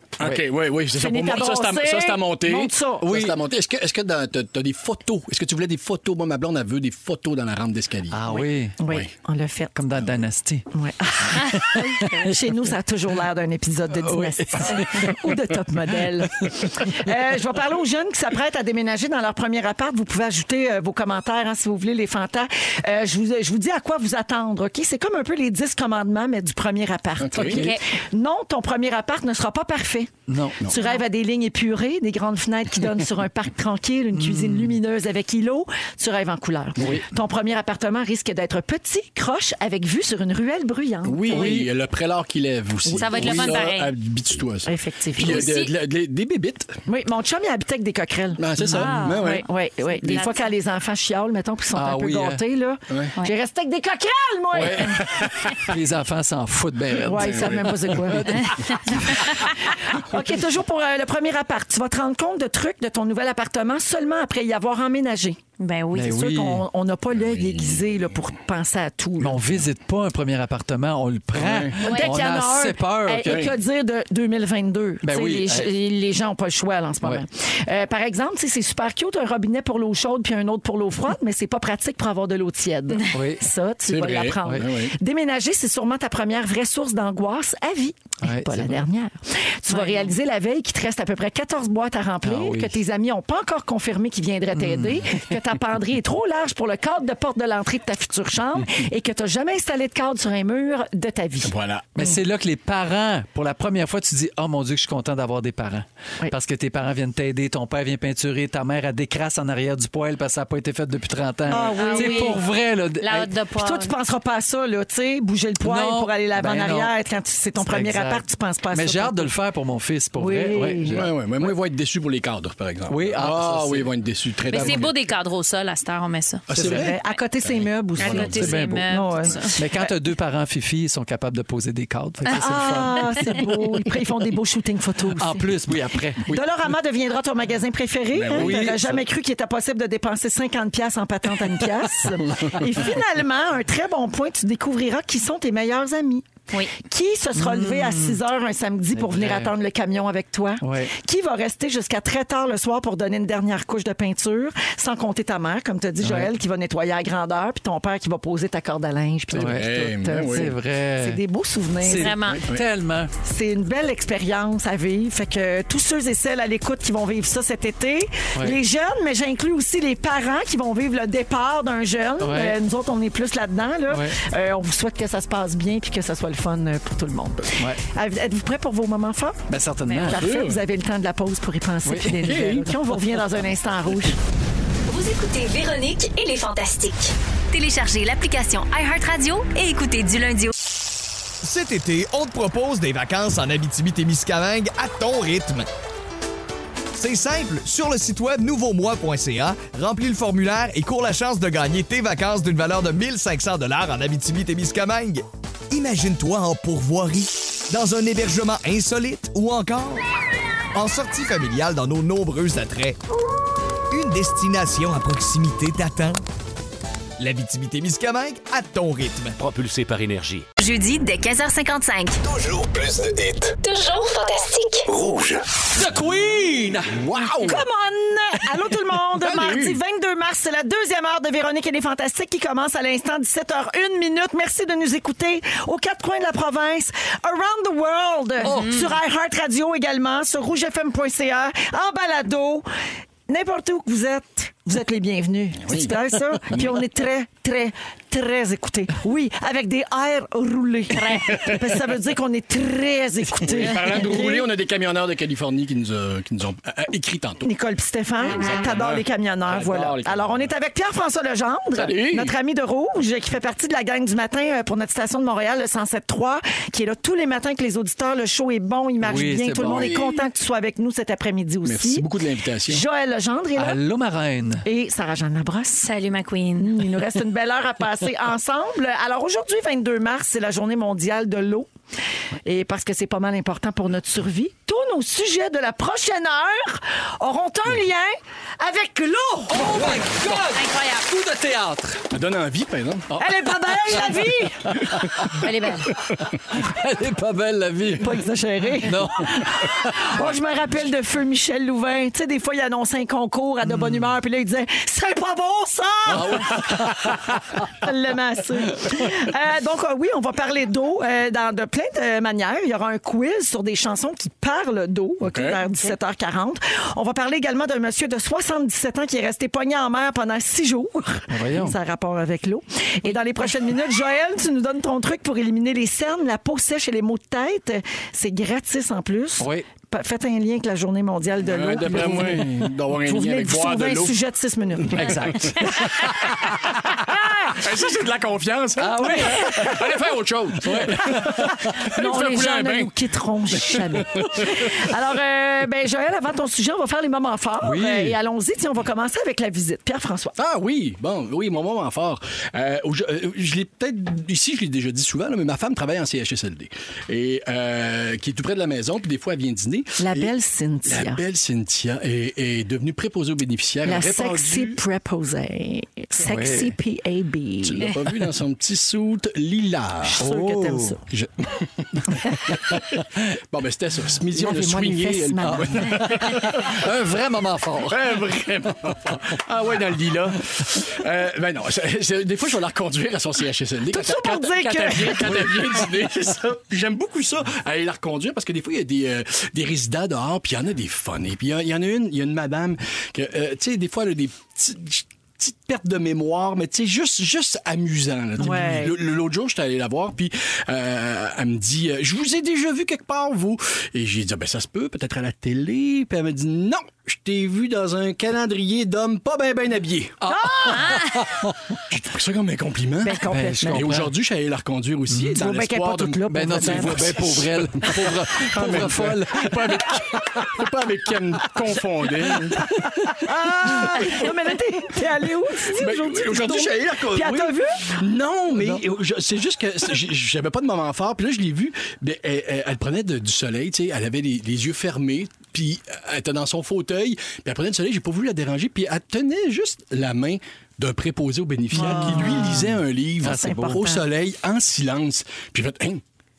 OK, oui, oui, c'est ça. Fini Pour moi, ta ça, c'est à- brossée. ça, c'est à monter. Monte ça. Oui. c'est à monter. Est-ce que est-ce que dans- t'as t'as des photos? Est-ce que tu voulais des photos? Moi, ma blonde, elle veut des photos dans la rampe d'escalier. Ah oui. Oui, Oui. on l'a fait. Comme dans Dynasty. Ouais. Chez nous, ça a toujours l'air d'un épisode de Dynastie ou de Top Model. Euh, je vais parler aux jeunes qui s'apprêtent à déménager dans leur premier appart. Vous pouvez ajouter euh, vos commentaires hein, si vous voulez, les fantas. Euh, je, vous, je vous dis à quoi vous attendre, OK? C'est comme un peu les 10 commandements, mais du premier appart. OK. OK? OK. Non, ton premier appart ne sera pas parfait. Non. Tu rêves à des lignes épurées, des grandes fenêtres qui donnent sur un parc tranquille, une cuisine lumineuse avec îlot. Tu rêves en couleur. Ton premier appartement risque d'être petit, croche, avec vue sur une ruelle bruyante. Oui, oui, le prélat qui lève aussi. Ça va être le Oui, fun ça, pareil. Habitue-toi à ça. Puis Effectivement. il y a Aussi- de- de- de- des bébites. Oui, mon chum, il habitait avec des coquerelles. Ah, c'est ça. Ah. Ben Oui, ouais. oui, oui. Des plate, fois, quand ça. les enfants chiolent, mettons, puis sont Ah un peu oui, hein. gâtés, là, Ouais. j'ai resté avec des coquerelles, moi! Les enfants s'en foutent bien. raide. Ouais, ils savent même pas c'est quoi. OK, toujours pour euh, le premier appart. Tu vas te rendre compte de trucs de ton nouvel appartement seulement après y avoir emménagé. Ben oui. Ben c'est oui. Ben sûr. C'est sûr qu'on on n'a pas l'œil aiguisé là, pour penser à tout. Mais là. on visite pas un premier appartement, on le prend. Dès On qu'il y en a, un, assez peur. hey, que- Et que dire de 2022? Tu Ben sais, oui, les, les gens n'ont pas le choix là, en ce moment. Ouais. Euh, par exemple, tu sais, c'est super cute, un robinet pour l'eau chaude puis un autre pour l'eau froide, mais c'est pas pratique pour avoir de l'eau tiède. Oui. Ça, tu C'est vas vrai. l'apprendre. Ouais, ouais. Déménager, c'est sûrement ta première vraie source d'angoisse à vie. Et Ouais, pas c'est la vrai. dernière. Tu vas réaliser la veille qu'il te reste à peu près 14 boîtes à remplir, Ah oui. que tes amis n'ont pas encore confirmé qu'ils viendraient t'aider, que ta penderie est trop large pour le cadre de porte de l'entrée de ta future chambre et que tu n'as jamais installé de cadre sur un mur de ta vie. Voilà. Mais c'est là que les parents, pour la première fois, tu dis Oh mon Dieu, que je suis content d'avoir des parents. Oui. Parce que tes parents viennent t'aider, ton père vient peinturer, ta mère a des crasses en arrière du poêle parce que ça n'a pas été fait depuis 30 ans. Ah oui. C'est Ah oui. pour vrai. Là, La hâte de Puis toi, poil. tu penseras pas à ça, là, tu sais, bouger le poil Non, pour aller laver ben en non. arrière. Quand tu- c'est ton premier Exact. appart, tu penses pas à ça. Mais j'ai hâte de le faire pour mon fils, pour Oui. vrai. Ouais, j'ai- Ouais, ouais, ouais. Moi, ils vont être déçus pour les cadres, par exemple. Oui, ah, ah, ça, c'est- oui, ils vont être déçus. Très Mais c'est bien. beau des cadres au sol, à cette heure, on met ça. Ah, c'est vrai? À côté, ses meubles aussi. À côté, c'est bien c'est beau. même. Non, ouais. tout ça. Mais quand tu as deux parents fifi, ils sont capables de poser des cadres. Fait que ça, c'est le fun. Ah, c'est beau. Après, ils font des beaux shootings photos aussi. En plus, oui, après. Oui. Dollarama deviendra ton magasin préféré. Ben hein. oui, T'aurais jamais cru qu'il était possible de dépenser 50 pièces en patente à une pièce. Et finalement, un très bon point, tu découvriras qui sont tes meilleurs amis. Oui. Qui se sera levé à 6 heures un samedi pour venir vrai. attendre le camion avec toi? Ouais. Qui va rester jusqu'à très tard le soir pour donner une dernière couche de peinture, sans compter ta mère, comme t'as dit Joël, qui va nettoyer à grandeur, puis ton père qui va poser ta corde à linge. puis C'est tout, vrai. puis tout. Ben oui. C'est vrai. C'est des beaux souvenirs. C'est Vraiment. Tellement. C'est une belle expérience à vivre. Fait que tous ceux et celles à l'écoute qui vont vivre ça cet été, Ouais. les jeunes, mais j'inclus aussi les parents qui vont vivre le départ d'un jeune. Ouais. Euh, nous autres, on est plus là-dedans. Là. Ouais. Euh, on vous souhaite que ça se passe bien puis que ça soit le fun euh, pour tout le monde. Ouais. Avez- Êtes-vous prêts pour vos moments forts? Ben, certainement. Parfait, vous avez le temps de la pause pour y penser. puis des nouvelles. OK, on vous revient dans un instant en rouge. Vous écoutez Véronique et les Fantastiques. Téléchargez l'application iHeartRadio et écoutez du lundi au... Cet été, on te propose des vacances en Abitibi-Témiscamingue à ton rythme. C'est simple, sur le site web nouveaumois.ca, remplis le formulaire et cours la chance de gagner tes vacances d'une valeur de 1500 dollars en Abitibi-Témiscamingue. Imagine-toi en pourvoirie, dans un hébergement insolite ou encore en sortie familiale dans nos nombreux attraits. Une destination à proximité t'attend. L'Abitibi-Témiscamingue à ton rythme. Propulsé par énergie. Jeudi dès 15h55. Toujours plus de hits. Toujours fantastique. Rouge. The Queen! Come on! Allô tout le monde! Mardi 22 mars, c'est la deuxième heure de Véronique et les Fantastiques qui commence à l'instant 17h01 minute. Merci de nous écouter aux quatre coins de la province, around the world, Oh. Mm. sur iHeartRadio également, sur rougefm.ca, en balado. N'importe où que vous êtes, vous êtes les bienvenus. C'est clair, ça? Puis on est très, très, très écoutés. Oui, avec des airs roulés. Parce que ça veut dire qu'on est très écoutés. Parlant de Ok? rouler, on a des camionneurs de Californie qui nous, euh, qui nous ont euh, écrit tantôt. Nicole puis Stéphane, t'adores les camionneurs, J'adore voilà. les camionneurs. Alors, on est avec Pierre-François Legendre, Salut. notre ami de Rouge, qui fait partie de la gang du matin euh, pour notre station de Montréal, le 107.3, qui est là tous les matins avec les auditeurs. Le show est bon, il marche Oui, bien. c'est Tout le bon. monde est content que tu sois avec nous cet après-midi aussi. Merci beaucoup de l'invitation. Joël Legendre est là. Allô, ma reine. Et Sarah-Jeanne Labrosse. Salut, ma queen. Il nous reste une belle heure à passer ensemble. Alors aujourd'hui, 22 mars, c'est la journée mondiale de l'eau. Et parce que c'est pas mal important pour notre survie, tous nos sujets de la prochaine heure auront un lien avec l'eau. Oh my God! Incroyable. Coup de théâtre! Ça donne envie, par exemple. Elle est pas belle, la vie! Elle est belle. Elle est pas belle, la vie. Pas exagéré. Non. Moi, Oh, je me rappelle de feu Michel Louvain. Tu sais, des fois, il annonçait un concours à de bonne humeur, puis là, il disait C'est pas bon, ça! Je l'aimais assez. Euh, donc, euh, oui, on va parler d'eau euh, dans de plein de manières. Il y aura un quiz sur des chansons qui parlent d'eau, OK, vers 17h40. On va parler également d'un monsieur de 77 ans qui est resté pogné en mer pendant six jours. Ben Voyons. Ça a rapport avec l'eau. Et dans les prochaines minutes, Joël, tu nous donnes ton truc pour éliminer les cernes, la peau sèche et les maux de tête. C'est gratis en plus. Oui. Pa- Faites un lien avec la journée mondiale de l'eau. Euh, D'après moi, il doit avoir un Vous lien venez avec de boire de trouver un l'eau. sujet de six minutes. Exact. Ah, ça, c'est de la confiance. hein? Ah oui? Allez faire autre chose. Non, Fais les couler gens un ne bain. nous quitteront jamais. Alors, euh, ben, Joël, avant ton sujet, on va faire les moments forts. Oui. Euh, et allons-y. Tiens, on va commencer avec la visite. Pierre-François. Ah oui, bon, oui, mon moment fort. Euh, je euh, je l'ai peut-être, ici, je l'ai déjà dit souvent, là, mais ma femme travaille en CHSLD, et, euh, qui est tout près de la maison, puis des fois, elle vient dîner. La Et- belle Cynthia. La belle Cynthia est, est devenue préposée aux bénéficiaires. La Elle a répandu- sexy préposée. Sexy PAB. Tu Je l'as pas vu dans son petit soute lilas. suis sûre que t'aimes ça. Je- bon, ben c'était ça. Ce midi, on a Lavez-moi les swingé. Ah, fesses, madame. Un vrai moment fort. Ouais, vraiment. Ah ouais, dans le lit, là. Euh, ben non, c'est- c'est- des fois, je vais la reconduire à son CHSLD. Tout ça pour dire quand que- elle vient- quand elle vient dîner, c'est ça. Puis J'aime beaucoup ça, aller la reconduire, parce que des fois, il y a des, euh, des résidents dehors, puis il y en a des fun. Et puis, il y a- il y, en a une, il y a une madame que, euh, tu sais, des fois, elle a des petits- petites pertes de mémoire, mais tu sais, juste, juste amusant. là. Ouais. Le- le- L'autre jour, j'étais allé la voir, puis euh, elle me dit, euh, je vous ai déjà vu quelque part, vous. Et j'ai dit, Ah, ben ça se peut, peut-être à la télé. Puis elle m'a dit, non, je t'ai vu dans un calendrier d'hommes pas bien ben habillés. Ah! J'ai trouvé ça comme un compliment. Ben, complètement. Ben, je comprends. Et aujourd'hui, je suis allé la reconduire aussi. Tu dans vois bien qu'elle est l'espoir pas de toute me- là Ben non, tu le vois bien, pauvre elle. Pauvre, pauvre folle. pas avec, pas avec qui elle me confondait. Ah! Non, mais là, t'es- t'es allé où? Tu dis Ben, aujourd'hui? aujourd'hui, je suis allé la reconduire. Puis elle t'a vu? Euh, Non, mais euh, je- c'est juste que c'est- j'ai- j'avais pas de moment fort. Puis là, je l'ai vue. Ben, elle, elle- elle prenait de- du soleil, tu sais. Elle avait les, les yeux fermés. Puis elle était dans son fauteuil. Puis elle prenait du soleil. J'ai pas voulu la déranger. Puis elle tenait juste la main d'un préposé au bénéficiaire qui, lui, lisait un livre Ah, c'est au important. soleil en silence. Puis j'ai fait, Hein,